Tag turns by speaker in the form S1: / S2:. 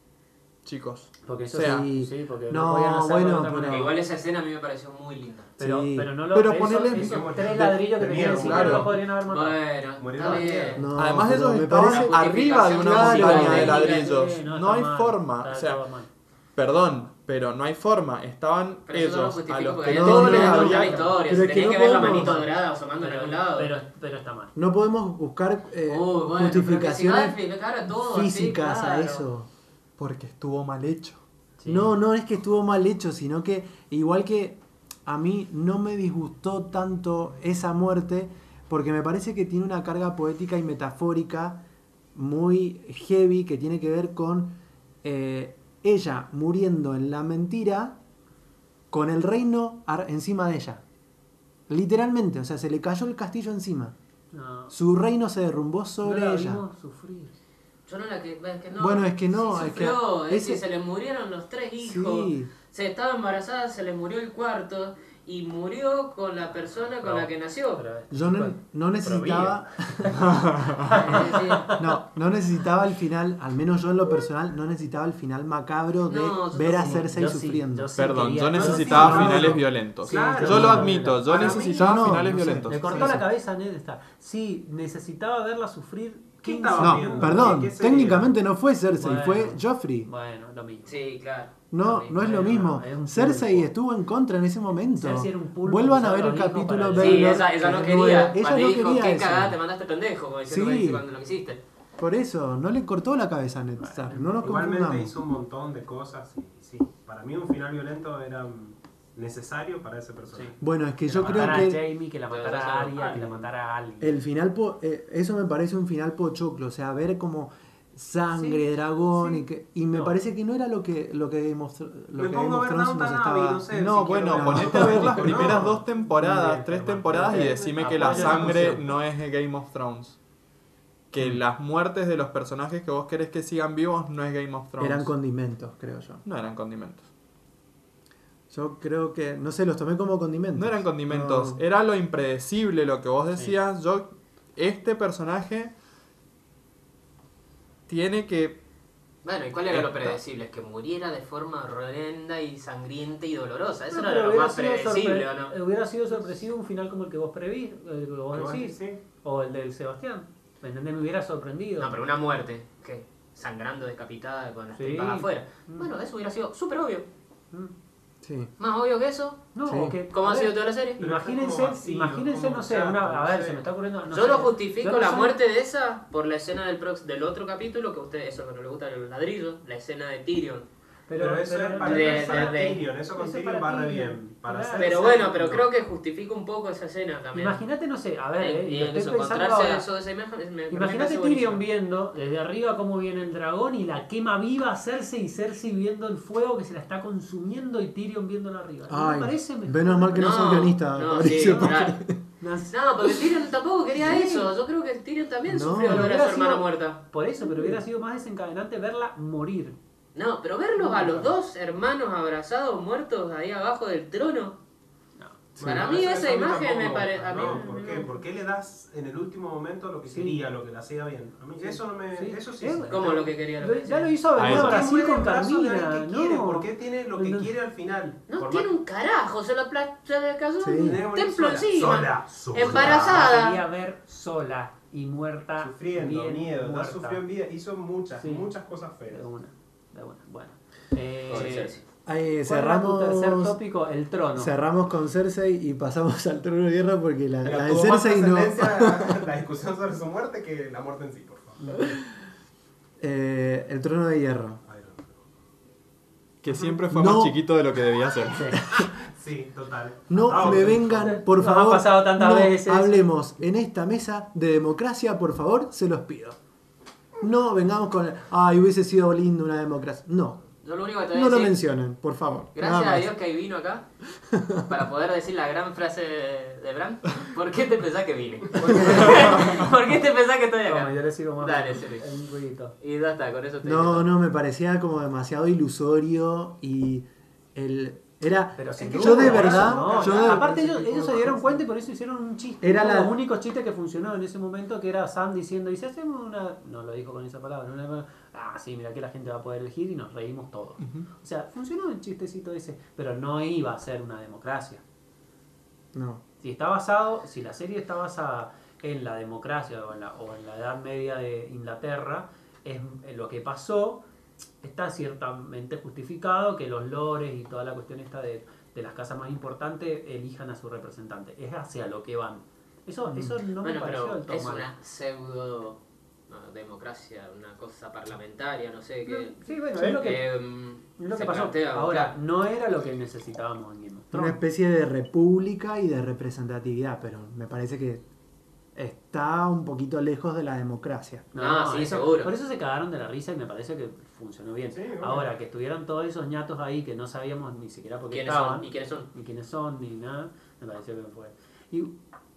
S1: Chicos.
S2: Porque eso
S1: O sea,
S2: sí, sí, porque
S3: no,
S2: no, podían hacerlo
S3: bueno,
S2: de otra manera.
S3: pero-
S4: Igual esa escena a mí me pareció muy linda.
S2: Pero,
S3: Sí.
S2: pero no lo
S1: Pero
S2: esos-
S1: ponele-
S2: esos tres ladrillos que
S5: De
S2: tenían
S5: miedo,
S2: encima
S1: claro.
S2: no los podrían haber matado.
S4: Bueno, está
S5: Murieron de
S4: bien.
S5: miedo.
S3: No,
S1: Además
S3: pero
S1: ellos
S3: me
S1: estaban
S3: parece-
S4: La
S1: arriba de una
S4: justificación
S1: montaña de
S4: claro.
S1: ladrillos.
S2: Sí,
S1: No,
S2: está
S1: hay
S2: mal,
S1: forma.
S2: está
S1: O sea,
S2: todo mal.
S1: perdón, pero no hay forma. Estaban
S4: Pero eso no lo
S1: ellos a
S4: justifico
S1: los
S4: porque
S1: que
S4: había
S3: no,
S1: todo
S3: no,
S1: les
S3: no,
S4: toda la
S1: había...
S4: historia.
S3: Pero
S4: Se
S3: es
S4: tenía
S3: que
S4: que
S3: no
S4: ver la
S3: podemos-
S4: manito dorada asomando en
S2: Pero-
S4: algún lado.
S2: Pero, pero está mal.
S3: No podemos buscar eh,
S4: Uy, Oh, bueno,
S3: justificaciones
S4: pero que se va a explicar todo, sí,
S3: físicas a
S4: claro.
S3: eso.
S1: Porque estuvo mal hecho.
S2: Sí.
S3: No, no es que estuvo mal hecho, sino que igual que a mí no me disgustó tanto esa muerte, porque me parece que tiene una carga poética y metafórica muy heavy que tiene que ver con eh, ella muriendo en la mentira con el reino ar- encima de ella. Literalmente, o sea, se le cayó el castillo encima.
S2: No.
S3: Su reino se derrumbó sobre
S2: No la
S3: ella.
S2: vimos sufrir.
S4: Yo no la que. Es que no.
S3: Bueno, es que no,
S4: Sí
S3: es que-
S4: sufrió, es que
S3: ese-
S4: se le murieron los tres hijos.
S3: Sí,
S4: Se estaba embarazada, se le murió el cuarto. Y murió con la persona con
S2: No.
S4: la que nació.
S2: Pero, eh,
S3: yo no, no necesitaba...
S4: Es decir,
S3: No, no necesitaba el final, al menos yo en lo personal, no necesitaba el final macabro de
S4: No, yo
S3: ver a
S4: sí,
S3: Cersei
S2: yo sí,
S3: sufriendo.
S2: yo sí
S1: Perdón,
S2: quería-
S1: yo
S2: no,
S1: necesitaba
S5: sí, no,
S1: finales
S5: no.
S1: violentos.
S5: Claro.
S1: Yo lo
S5: No, no,
S1: admito, yo
S5: Para mí
S1: necesitaba
S3: no,
S1: finales
S3: no sé.
S1: violentos.
S2: Le cortó
S5: Sí,
S2: la
S5: sí.
S2: cabeza a Ned Stark. Sí, necesitaba verla sufrir
S5: ¿Qué
S2: 15
S5: estaba
S3: No,
S5: viendo?
S3: perdón,
S5: ¿Qué- qué sería?
S3: técnicamente no fue Cersei,
S2: Bueno.
S3: fue Joffrey.
S2: Bueno, lo mismo.
S4: sí, claro.
S3: No, no es lo
S2: bueno,
S3: mismo.
S2: es un
S3: Cersei
S2: pulpo.
S3: estuvo en contra en ese momento.
S2: Cersei era un pulpo
S3: Vuelvan a
S2: usaba
S3: ver
S2: lo
S3: el
S2: mismo
S3: capítulo
S2: para-
S3: de
S4: Sí,
S2: Baylor,
S4: esa, esa no
S3: que
S4: quería.
S3: Ella
S4: Cuando
S3: no
S4: dijo,
S3: quería
S4: qué
S3: eso.
S4: cagada te mandaste pendejo, como diciendo
S3: Sí.
S4: cuando lo que hiciste.
S3: Por eso, no le cortó la cabeza a Ned Stark, no nos
S5: Igualmente hizo
S3: confundamos.
S5: un montón de cosas y sí, para mí un final violento era mm, necesario para ese personaje.
S3: Bueno, es que
S2: Que
S3: yo
S2: la
S3: creo
S2: matara
S3: que
S2: a Jamie, que la matara a Arya, que la matara a Ali.
S3: el final, po- eh, eso me parece un final pochoclo, o sea, ver como sangre, dragón y que y me
S2: No.
S3: parece que no era lo que lo que demostró lo
S5: Me
S3: que
S5: pongo a ver
S3: Game of Thrones
S5: Downton
S3: nos
S5: Abbey,
S3: estaba
S5: no sé.
S1: Ah, No,
S5: si
S1: bueno,
S5: quiero-
S1: ponete a ver las
S5: No.
S1: primeras dos temporadas,
S2: Sí,
S1: tres
S2: pero
S1: temporadas y
S2: bueno,
S1: decime
S2: apoyo
S1: que la
S2: la
S1: sangre
S2: función.
S1: no es de Game of Thrones. Que las muertes de los personajes que vos querés que sigan vivos no es Game of Thrones.
S3: Eran condimentos, creo yo.
S1: No eran condimentos.
S3: Yo creo que, no sé, los tomé como condimentos.
S1: No eran condimentos,
S3: No.
S1: era lo impredecible lo que vos decías. Yo, este personaje tiene que.
S4: Bueno, ¿y cuál era lo
S1: Esta.
S4: predecible? Que muriera de forma horrenda y sangrienta y dolorosa. Eso
S2: No,
S4: era
S2: pero
S4: lo
S2: hubiera
S4: más
S2: sido
S4: predecible, ¿o
S2: sorpre-
S4: no?
S2: Hubiera sido sorpresivo un final como el que vos prevís, el que
S5: Igual,
S2: vos decís,
S5: sí.
S2: o el del Sebastián. ¿Me entendés? Me hubiera sorprendido.
S4: No, pero una muerte. ¿Qué? Sangrando, decapitada, con las
S2: eh, Sí.
S4: tripas afuera.
S2: Mm.
S4: Bueno, eso hubiera sido súper obvio.
S2: Mm.
S3: Sí.
S4: Más obvio que eso.
S2: No,
S3: Sí.
S2: o que-
S4: ¿Cómo
S2: a
S4: ha
S2: ver,
S4: sido toda la serie?
S5: Pero
S2: Imagínense,
S5: está como vacío,
S2: imagínense,
S5: como
S2: no sé,
S5: chato,
S2: una, a
S5: no
S2: ver,
S5: sé.
S2: se me está ocurriendo. no
S4: Yo
S2: sé.
S4: no justifico
S2: Yo no
S4: la
S2: sé.
S4: muerte de esa por la escena del, prox- del otro capítulo, que a ustedes, eso que no les gusta los ladrillos, la escena de Tyrion.
S5: Pero, eso es para,
S4: de-
S5: es para
S4: de- de-
S5: Tyrion, eso con
S2: eso
S5: Tyrion
S2: para
S5: va re
S2: Tyrion,
S5: bien. Para
S2: claro.
S5: Cersei,
S4: Pero bueno, pero
S5: no.
S4: creo que justifica un poco esa escena también.
S2: Imagínate, no sé, a ver, eh,
S4: Eh,
S2: y
S4: y
S2: lo
S4: en
S2: estoy
S4: eso,
S2: pensando
S4: encontrarse
S2: ahora.
S4: eso de esa imagen, es- me- me
S2: Imagínate
S4: parece
S2: Tyrion
S4: buenísimo.
S2: viendo desde arriba cómo viene el dragón y la quema viva a Cersei y Cersei viendo el fuego que se la está consumiendo y Tyrion viéndola arriba. ¿No
S3: Ay,
S2: me parece mejor?
S3: menos mal que no son guionistas,
S4: No,
S3: Fabricio,
S4: sí,
S3: porque-
S4: claro.
S2: No,
S4: No, porque Tyrion tampoco quería
S2: Sí.
S4: eso. Yo creo que Tyrion también
S3: No.
S4: sufrió de ver a
S2: Hubiera
S4: su hermana
S2: sido-
S4: muerta.
S2: Por eso, pero hubiera sido más desencadenante verla morir.
S4: No, pero verlos a los dos hermanos abrazados, muertos ahí abajo del trono.
S2: No.
S4: Para
S5: Bueno,
S4: mí
S5: eso-
S4: esa
S5: eso a mí
S4: imagen me
S5: tampoco.
S4: parece. a mí-
S5: No, ¿por qué? ¿Por qué le das en el último momento lo que
S2: Sí.
S5: quería, lo que le hacía bien? A mí eso no me.
S2: Sí.
S5: Eso sí.
S2: Eh,
S5: sí.
S4: ¿Cómo lo que quería? lo
S2: Lo-
S4: que
S2: ya
S4: quería?
S2: lo hizo venir a
S1: eso.
S5: ¿Por qué
S2: Brasil
S5: muere
S2: con
S5: en brazos de alguien
S2: Carmina.
S5: que quiere?
S2: No.
S5: ¿Por qué tiene lo que
S2: No.
S5: quiere al final?
S4: No
S5: Por
S4: tiene
S5: más-
S4: un carajo, se la plata le cayó
S3: Sí.
S4: un
S5: Tiene que morir
S4: templo
S5: sola,
S4: encima.
S5: sola, sola.
S2: La
S4: Embarazada.
S2: quería ver sola y muerta.
S5: Sufriendo,
S2: bien
S5: miedo, no
S2: muerta.
S5: sufrió en vida, hizo muchas,
S2: Sí.
S5: muchas cosas feas.
S2: De una, de una. Bueno.
S4: Pobre
S2: Eh,
S4: Cersei.
S3: Ahí
S2: ¿cuál era tu tercer
S3: cerramos,
S2: tópico, el trono.
S3: cerramos con Cersei y pasamos al trono de guerra porque la,
S5: Pero
S3: la de
S5: tuvo más
S3: Cersei no.
S5: trascendencia la discusión sobre su muerte que la muerte en sí, por favor.
S3: Eh, el trono de hierro.
S5: Iron Man.
S1: Que siempre fue
S3: No.
S1: más chiquito de lo que debía ser.
S5: Sí, total.
S3: No
S5: Ah,
S3: me
S5: ok.
S3: vengan, por
S2: Nos ha
S3: favor.
S2: pasado tantas
S3: no
S2: veces.
S3: Hablemos en esta mesa de democracia, por favor, se los pido. No vengamos con. Ay, hubiese sido lindo una democracia. No.
S4: Yo lo único que te voy a
S3: No lo
S4: decir,
S3: mencionen, por favor.
S4: gracias
S3: Nada
S4: a
S3: más.
S4: Dios que hay vino acá, para poder decir la gran frase de, de Bran, ¿por qué te pensás que vine? ¿Por qué te pensás que estoy
S2: Toma, yo
S4: acá?
S2: le sigo más.
S4: Dale, Siri.
S2: Un ruidito.
S4: Y ya está, con eso te
S3: No, no, me parecía como demasiado ilusorio y el. Era.
S2: Pero sin
S5: que
S2: duda,
S3: yo de
S2: eso
S3: verdad.
S2: no.
S3: yo de-
S2: Aparte ellos, ellos se dieron cuenta y por eso hicieron un chiste.
S3: Era
S2: Uno de
S3: la-
S2: los únicos chistes que funcionó en ese momento que era Sam diciendo, y si hacemos una... No lo dijo con esa palabra, una... Ah, sí, mira que la gente va a poder elegir y nos reímos todos. O sea, funcionó el chistecito ese, pero no iba a ser una democracia.
S3: No.
S2: Si está basado, si la serie está basada en la democracia o en la, o en la Edad Media de Inglaterra, es eh, lo que pasó está ciertamente justificado que los lores y toda la cuestión esta de, de las casas más importantes elijan a su representante. Es hacia lo que van. Eso, eso no me
S4: Bueno,
S2: pareció
S4: pero
S2: del todo
S4: es
S2: mal.
S4: una pseudo no, democracia, una cosa parlamentaria, no sé qué.
S2: Sí, bueno, es lo que,
S4: Em,
S2: es lo que
S4: se
S2: pasó.
S4: plantea,
S2: Ahora, no era lo que necesitábamos en Game of
S3: Una
S2: Thrones.
S3: especie de república y de representatividad, pero me parece que está un poquito lejos de la democracia.
S4: Ah, sí, seguro.
S2: Por eso se cagaron de la risa y me parece que funcionó bien.
S5: Sí, obvio.
S2: Ahora, que estuvieran todos esos ñatos ahí que no sabíamos ni siquiera por qué
S4: ¿Quiénes
S2: estaban,
S4: son? ¿Y quiénes son?
S2: ni quiénes son, ni nada, me pareció que fue. Y,